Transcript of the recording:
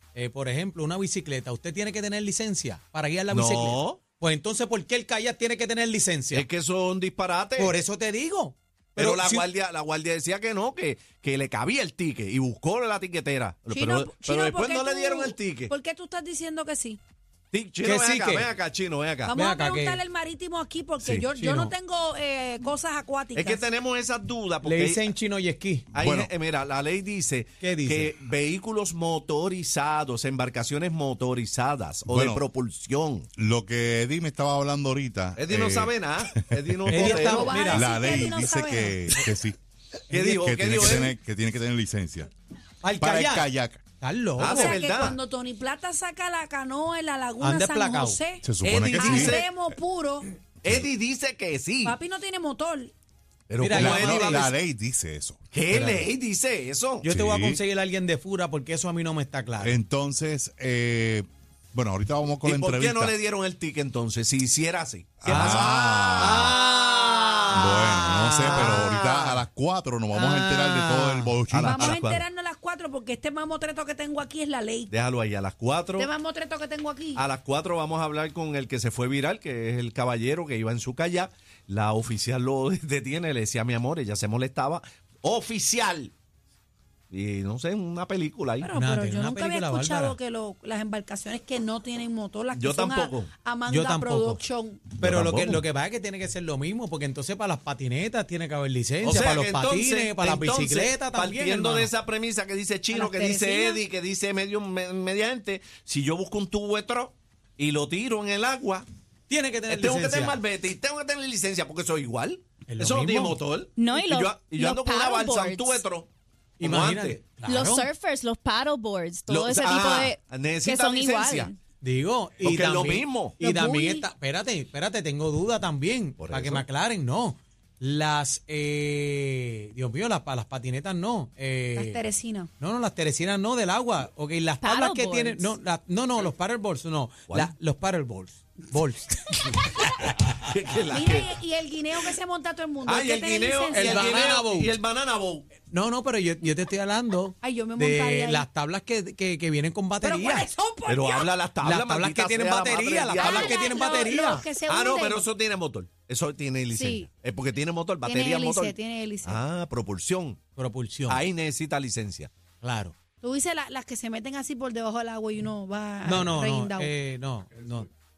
eh, por ejemplo, una bicicleta, usted tiene que tener licencia para guiar la No. bicicleta. Pues entonces, ¿por qué el kayak tiene que tener licencia? Es que son disparates. Por eso te digo. pero la si- guardia, la guardia decía que no, que, que le cabía el ticket y buscó la tiquetera. Pero- Chino, pero Chino, después ¿por qué no le tú- dieron el ticket. ¿Por qué tú estás diciendo que sí? Ti- Chino, Que ven sí, acá, que- ven acá, chino, ven acá. Vamos Ven a acá, que- preguntarle al marítimo aquí porque Sí, yo, yo Chino. no tengo eh, cosas acuáticas. Es que tenemos esas dudas Le porque dicen chino y esquí. hay- Bueno, eh, mira, la ley dice, ¿Qué dice? que vehículos motorizados, embarcaciones motorizadas o Bueno. de propulsión. Lo que Eddie me estaba hablando ahorita. Eddie no eh, sabe nada. Eddie no Eddie jodero. está- No vas a mira, decir La que ley Eddie no dice sabe que, que sí. ¿Qué dijo? Que, ¿Qué tiene dijo que, él? tener, que tiene que tener licencia. al para kayak. el kayak. Estás loco. Ah, O sea de que verdad. cuando Tony Plata saca la canoa en la laguna Ande San placao. José, Se supone Eddie que sí. dice- hacemos puro, Eddie dice que sí. papi no tiene motor. Pero Mira, la, como Eddie no, va a la decir- ley dice eso. ¿Qué ley dice eso? Yo te voy a Sí. conseguir a alguien de fura porque eso a mí no me está claro. Entonces, eh, bueno, ahorita vamos con ¿Y la por qué entrevista. no le dieron el ticket entonces si hiciera así? Ah. ¿Qué Ah. Bueno, no pasa? sé, pero ahorita a las 4 nos vamos a enterar de todo el Ah. A la- bochinche. Vamos las a cuatro. enterarnos a las cuatro porque este mamotreto que tengo aquí es la ley. Déjalo ahí, a las 4. Este mamotreto que tengo aquí. A las 4 vamos a hablar con el que se fue viral, que es el caballero que iba en su kayak. La oficial lo detiene, le decía mi amor, ella se molestaba. ¡Oficial! Y no sé, una película ahí. Pero, Nada, pero tiene yo una nunca había película escuchado bárbara. que lo- las embarcaciones que no tienen motor, las que Yo son a- tampoco. a, manga Yo tampoco. production. Pero Yo lo que, tampoco. lo que pasa es que tiene que ser lo mismo, porque entonces para las patinetas tiene que haber licencia, O sea, para los que patines, entonces- para las entonces, bicicletas también. Partiendo de hermano. esa premisa que dice Chino, las que dice teresinas. Eddie, que dice medio me- media gente, si yo busco un tubo de tro y lo tiro en el agua, Tiene que tener tengo que licencia. tener malvete y tengo que tener licencia porque soy igual. Es lo Eso no tiene mismo. motor. No, y los- yo, y yo los ando con una balsa, un paddleboards. tubo de tro. como antes. Imagínate. claro. Los surfers, los paddleboards, todo Los- ese ah, tipo de que necesitan son licencia. iguales. Digo, y Porque es también, lo mismo. Y Los también bullies. está, espérate, espérate, tengo duda también, Por para que eso. me aclaren, no. Las, eh, Dios mío, las, pa- las patinetas no. eh, Las teresinas. No, no, las teresinas no del agua. Ok, las tablas que Paddleboards. tienen. No, la- no, no, los paddleboards no. ¿Cuál? La- los paddleboards. Bols. Que- que la- que- Mira, y, y el guineo que se monta todo el mundo. hay Ay, que el tener guineo, licencia. el el banana guineo boat. y el banana bowl. No, no, pero yo, yo te estoy hablando Ay, yo me montaría de ahí. las tablas que, que, que vienen con Pero batería. ¿cuáles son, por Pero Dios? habla las tablas. Las tablas maldita que tienen sea la batería, madre las del tablas diablo. que tienen lo- batería. los que se Ah, no, hunden. pero eso tiene motor. Eso tiene licencia. Sí. Es porque tiene motor, batería, Tiene hélice, motor. tiene hélice. Ah, propulsión. Propulsión. Ahí necesita licencia. Claro. Tú dices la- las que se meten así por debajo del agua y uno va No, no, no. reindao. eh, no, no.